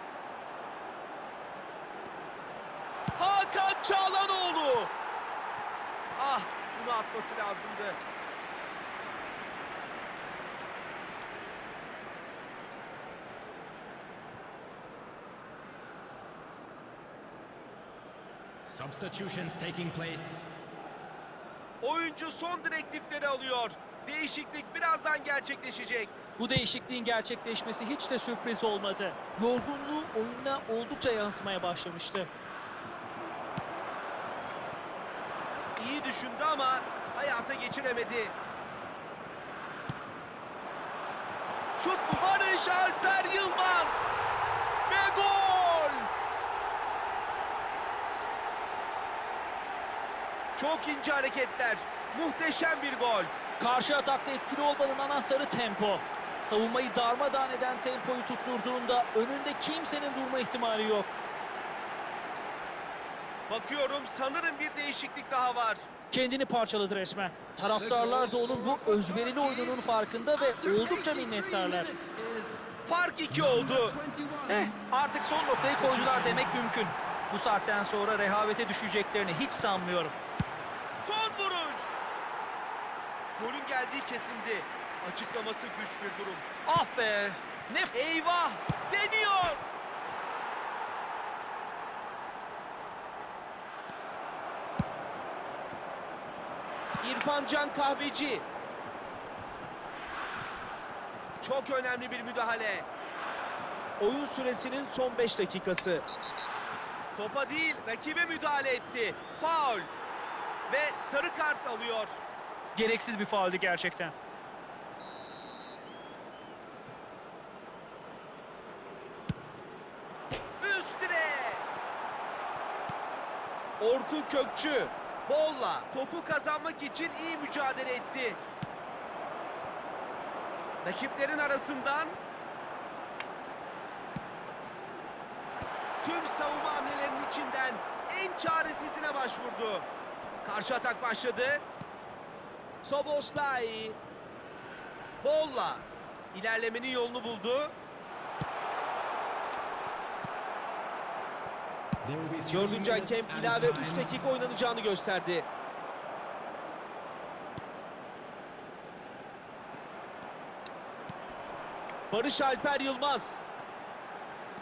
Hakan Çağlanoğlu. Ah bunu atması lazımdı. Substitutions taking place. Oyuncu son direktifleri alıyor. Değişiklik birazdan gerçekleşecek. Bu değişikliğin gerçekleşmesi hiç de sürpriz olmadı. Yorgunluğu oyuna oldukça yansımaya başlamıştı. İyi düşündü ama hayata geçiremedi. Şut? Barış Alper Yılmaz. Ve gol! Çok ince hareketler. Muhteşem bir gol. Karşı atakta etkili olmanın anahtarı tempo. Savunmayı darmadağın eden tempoyu tutturduğunda önünde kimsenin durma ihtimali yok. Bakıyorum sanırım bir değişiklik daha var. Kendini parçaladı resmen. Taraftarlar da onun bu özverili oyununun farkında ve oldukça minnettarlar. Fark iki oldu. Eh, artık son noktayı koydular demek mümkün. Bu saatten sonra rehavete düşeceklerini hiç sanmıyorum. Son vuruş. Golün geldiği kesindi. Açıklaması güç bir durum. Ah be! Ne Eyvah! Deniyor! İrfan Can Kahveci. Çok önemli bir müdahale. Oyun süresinin son 5 dakikası. Topa değil, rakibe müdahale etti. Faul. Ve sarı kart alıyor. Gereksiz bir fauldü gerçekten. Üstüne. Orkun Kökçü. Bolla topu kazanmak için iyi mücadele etti. Rakiplerin arasından tüm savunma hamlelerinin içinden en çaresizine başvurdu. Karşı atak başladı. Soboslay. Bolla ilerlemenin yolunu buldu. Dördüncü hakem ilave 3 dakika oynanacağını gösterdi. Barış Alper Yılmaz.